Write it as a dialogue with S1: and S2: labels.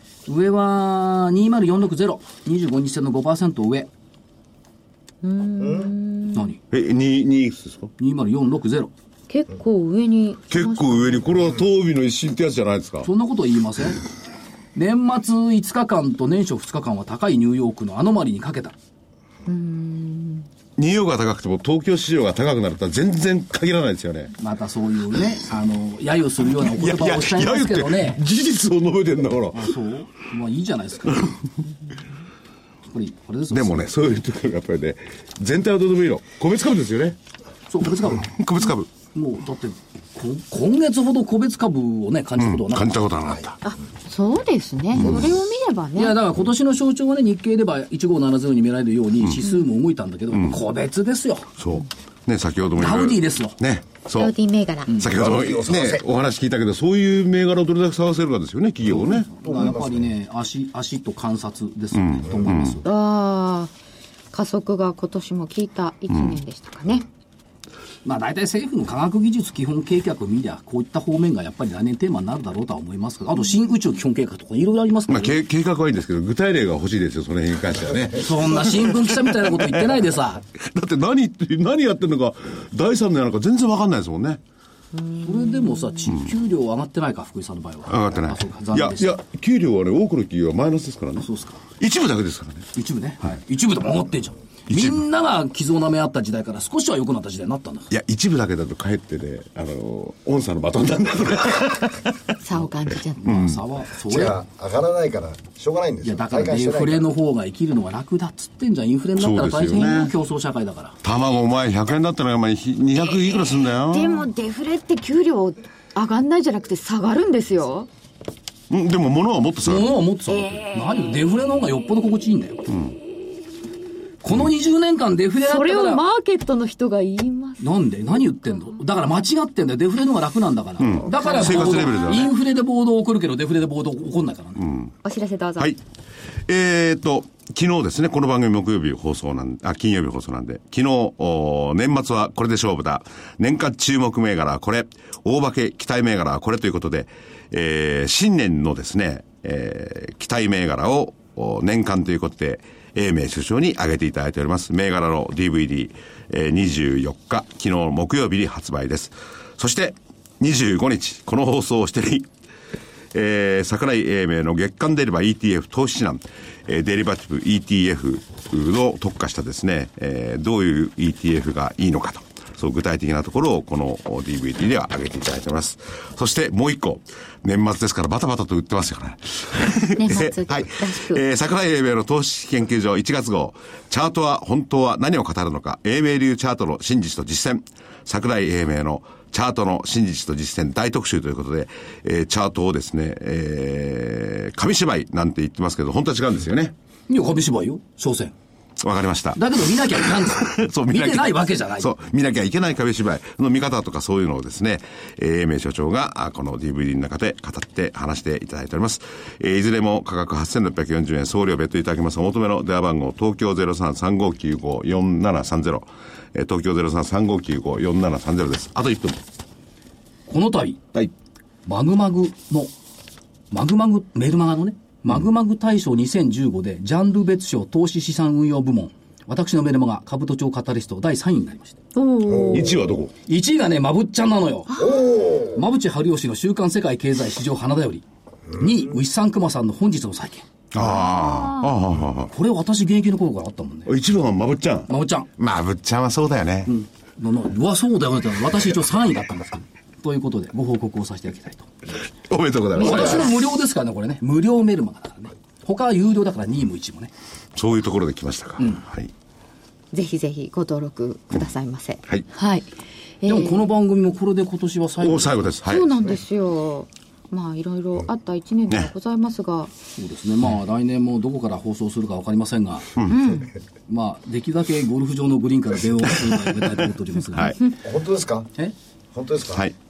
S1: 上は20460、25日線の5%上。うん。何
S2: え、に、にいくつですか
S1: ?20460。
S3: 結構上に
S2: 結構上に、これは東美の一新ってやつじゃないですか。
S1: そんなこと言いません年末5日間と年初2日間は高いニューヨークのアノマリにかけた。
S2: ニューヨークが高くても東京市場が高くなるとは全然限らないですよね。
S1: またそういうね、あの、揶揄するようなお言葉をおっしゃいますけどね。
S2: 事実を述べてんだから。
S1: そうまあいいじゃないですか。やっぱり、これですよ
S2: でもね、そういうところがやっぱりね、全体はどうでもいいの。個別株です よね。
S1: そう、個別株。
S2: 個別株。
S1: もう、だって、こ今月ほど個別株をね、感じたことはなか
S2: 感
S1: っ
S2: じたことはなかった。
S3: そうですね、それを見れば
S1: た。いや、
S3: ね
S1: だから今年の象徴はね、日経では1570に見られるように指数も動いたんだけど、個別ですよ。
S2: そう。ね、先ほども言った
S1: ダウディですよ
S2: ね、そ
S3: ロ
S2: う
S3: デ。ィ銘柄、
S2: 先ほどもね、お話聞いたけど、そういう銘柄をどれだけ探せるかですよね、企業をね。
S1: だからやっぱりね、足、足と観察ですよね、と思います。
S3: ああ加速が今年も効いた1年でしたかね、
S1: まあ大体政府の科学技術基本計画を見りゃ、こういった方面がやっぱり来年テーマになるだろうとは思いますけど、あと新宇宙基本計画とかいろいろありますか
S2: まあ、
S1: ら、ね。
S2: け計画はいいんですけど、具体例が欲しいですよ、その辺に関してはね。
S1: そんな新聞記者みたいなこと言ってないでさ。
S2: だって何言って、何やってんのか、第三のやるのか全然わかんないですもんね。
S1: それでもさ、ち給料上がってないか、福井さんの場合は。
S2: 上がってな
S1: あそうか、
S2: い。
S1: 残念
S2: いや、
S1: で
S2: い
S1: した。
S2: や、給料はね、多くの企業はマイナスですからね。
S1: そうですか。
S2: 一部だけですからね。
S1: 一部ね。一部でも上がってんじゃん。み
S2: 一部
S1: んなが寄贈なめあった時代から少しは良くなった時代になったんだか
S2: いや、一部だけだとかえってね、あの、御社のバトンなんだ とか。
S3: 差を感じちゃった、
S1: ら。まあ、差は、そ
S4: じ
S1: れ。
S4: ゃあ上がらないからしょうがないんで
S1: い
S4: す
S1: や、
S4: よ
S1: だから
S4: 体感
S1: デ
S4: してない
S1: フ
S4: から
S1: レの方が生きるのは楽だっつってんじゃん。インフレになったら大変
S2: そうですよ
S1: よ、
S2: ね
S1: 競争社会だから。
S2: 卵お前100円だったら、お前ひ200いくらすんだよ。
S3: でもデフレって給料上がんないじゃなくて下がるんですよ
S2: うんでも物はもっと下がる。
S1: 物はもっと下がってる。何よ、デフレの方がよっぽど心地いいんだよ。この20年間デフレだった
S3: そ
S1: か
S3: れを
S1: ら。
S3: マーケットの人が言います
S1: なんで何言ってんのだから間違ってんだよ。デフレの方が楽なんだから。だから
S2: 生活レベルだよね
S1: インフレで暴動起こるけど、デフレで暴動起こんないからね。
S3: お知らせどうぞ、
S2: はい。えー、と、昨日ですね、この番組木曜日放送なん、あ、金曜日放送なんで、昨日、おー年末はこれで勝負だ。年間注目銘柄はこれ。大化け期待銘柄はこれということで、えー新年のですね、えー期待銘柄をお年間ということで、英明首相に挙げていただいております。銘柄の DVD、えー24日、昨日木曜日に発売です。そして、25日、この放送をしてる日えー桜井英明の月間デリバ ETF 投資指南、えーデリバティブ ETF の特化したですね、えーどういう ETF がいいのかと。そう具体的なところをこの DVD では挙げていただいております。そしてもう一個、年末ですからバタバタと売ってますよね。
S3: 年末
S2: はい
S3: らし。く
S2: えー桜井英明の投資研究所1月号、チャートは本当は何を語るのか、英明流チャートの真実と実践、桜井英明のチャートの真実と実践大特集ということで、えーチャートをですね、えー、紙芝居なんて言ってますけど、本当は違うんですよね。
S1: いや、紙芝居よ、所詮。
S2: わかりました。。
S1: だけど見なきゃいかんぞ
S2: そう、
S1: 見
S2: きゃ
S1: てないわけじゃない。
S2: そう、見なきゃいけない壁芝居の見方とかそういうのをですね、えー、英明所長が、あこの DVD の中で語って話していただいております。えーいずれも価格8640円、送料別途いただきます。お求めの電話番号、東京0335954730。えー東京0335954730です。あと1分。
S1: この度、
S2: はい。
S1: マグマグの、マグマグ、メルマガのね、マグマグ大賞2015で、ジャンル別賞投資資産運用部門、私のメルマガ、株都庁カタリスト第3位になりました。
S3: おー
S2: 1位はどこ
S1: 1位がね、まぶっちゃんなのよ。まぶちはりおしの週刊世界経済史上花だより。2位、牛さんくまさんの本日の債券。
S2: ああ、ああ、あああ
S1: これ私現役の頃からあったもんね。
S2: あ。一番はまぶっちゃん。
S1: まぶっちゃん。
S2: まぶっちゃんはそうだよね。
S1: ののうわ、そうだよねって私一応3位だったんですけど。ということで、ご報告をさせていただきたいと。
S2: おめでとうございます。
S1: 私の無料ですからね、これね。無料メルマガだからね。他は有料だから2位も1位もね。
S2: そういうところで来ましたか。はい。
S3: ぜひぜひご登録くださいませ
S2: はい
S3: はい、えー
S1: でもこの番組もこれで今年は最後
S2: お、。最後です。はい。
S3: そうなんですよまあいろいろあった1年ではございますが、
S1: そうですね。まあ来年もどこから放送するかわかりませんが、まあできるだけゴルフ場のグリーンから電話をするのはやめたいと思っておりますが。
S2: はい。
S4: 本当ですか
S1: え
S4: 本当ですか
S2: はい。